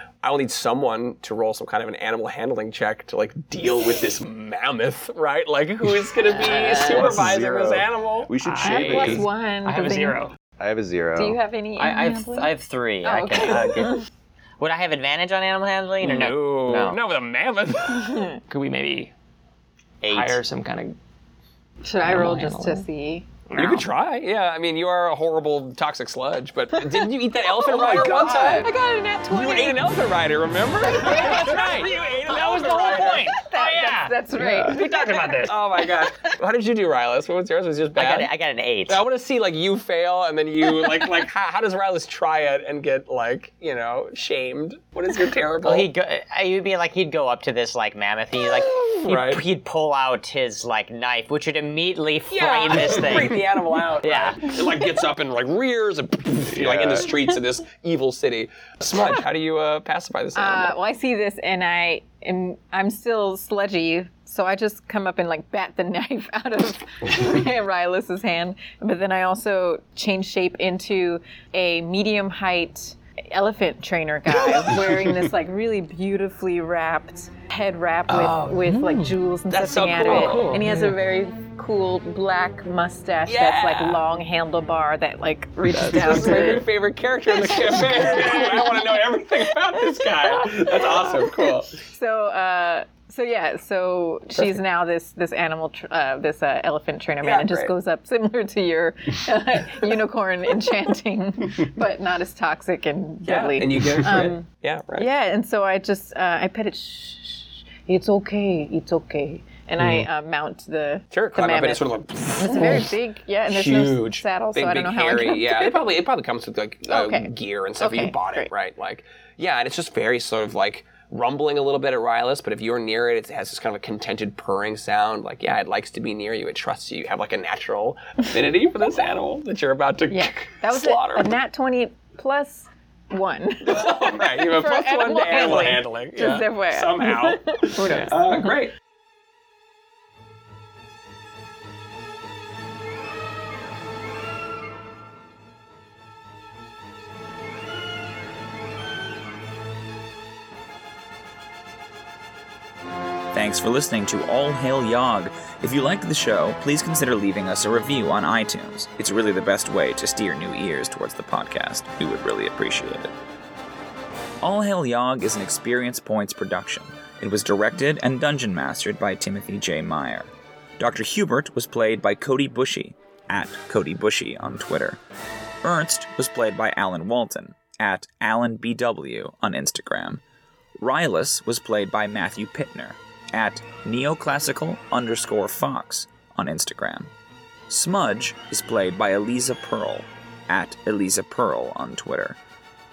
I will need someone to roll some kind of an animal handling check to like deal with this mammoth, right? Like who is going to be supervising this Zero. animal? We should I shave have it. plus 'cause one. I have a does any- zero. I have a zero. Do you have any? I, I, animal have, handling? I have three. Oh, I can, okay. I get- would I have advantage on animal handling or no? No. with a mammoth. Could we maybe Eight. hire some kind of? Should I roll just to see? You could try. Yeah, I mean, you are a horrible toxic sludge, but didn't you eat that elephant rider one time? Oh, I got it at twenty. You ate an elephant rider, remember? That's right. You ate an that was the whole point. That- That's, that's right. We talked about this. Oh my god. How did you do, Rylus? What was yours? Was yours I bad? got, I got an eight. I want to see like you fail and then you like like how, how does Rylus try it and get like you know shamed? What is your terrible? Well, he'd go. uh, He'd be like, he'd go up to this like mammoth. He like, he'd, Right. he'd pull out his like knife, which would immediately yeah, flame this freak thing. the animal out. Yeah. It like gets up and like rears and you're like in the streets of this evil city. Smudge, how do you uh, pacify this animal? Uh, well, I see this, and I am I'm still sludgy, so I just come up and like bat the knife out of Rylus's hand. But then I also change shape into a medium height elephant trainer guy, wearing this like really beautifully wrapped head wrap with, with like jewels and Oh, mm. That's stuff so out cool. of it, Cool. and he has a very cool black mustache that's like Yeah. long handlebar that like reaches down This is my to new favorite character in the campaign. I want to know everything about this guy. That's awesome. Cool. So, uh, so yeah, so she's now this this animal, tr- uh, this uh, elephant trainer man, Yeah, and just great. goes up similar to your uh, unicorn enchanting, but not as toxic and deadly. And you get it. yeah, right. yeah, and so I just uh, I pet it. Shh, shh, shh, it's okay, it's okay. And I uh, mount the Mm-hmm. Sure. the Climb up and mammoth. it's sort of like It's very big, yeah, and there's huge. no saddle, big, so I big, don't know how hairy. I. yeah, it probably it probably comes with like uh, Okay. gear and stuff. Okay, You bought it, great. right? Like, yeah, and it's just very sort of like rumbling a little bit at Rylus, but if you're near it, it has this kind of a contented purring sound. Like, yeah, it likes to be near you. It trusts you. You have like a natural affinity for this animal that you're about to Yeah, that was a, slaughter. a nat twenty plus one. right, you have a For plus one to animal animal handling. Just yeah. FYI. Somehow. Uh, great. Thanks for listening to All Hail Yog. If you liked the show, please consider leaving us a review on iTunes. It's really the best way to steer new ears towards the podcast. We would really appreciate it. All Hail Yog is an Experience Points production. It was directed and dungeon mastered by Timothy J. Meyer. Dr. Hubert was played by Cody Bushy, at Cody Bushy on Twitter. Ernst was played by Alan Walton, at AlanBW on Instagram. Rylus was played by Matthew Pittner at neoclassical underscore fox on Instagram. Smudge is played by Eliza Pearl at Eliza Pearl on Twitter.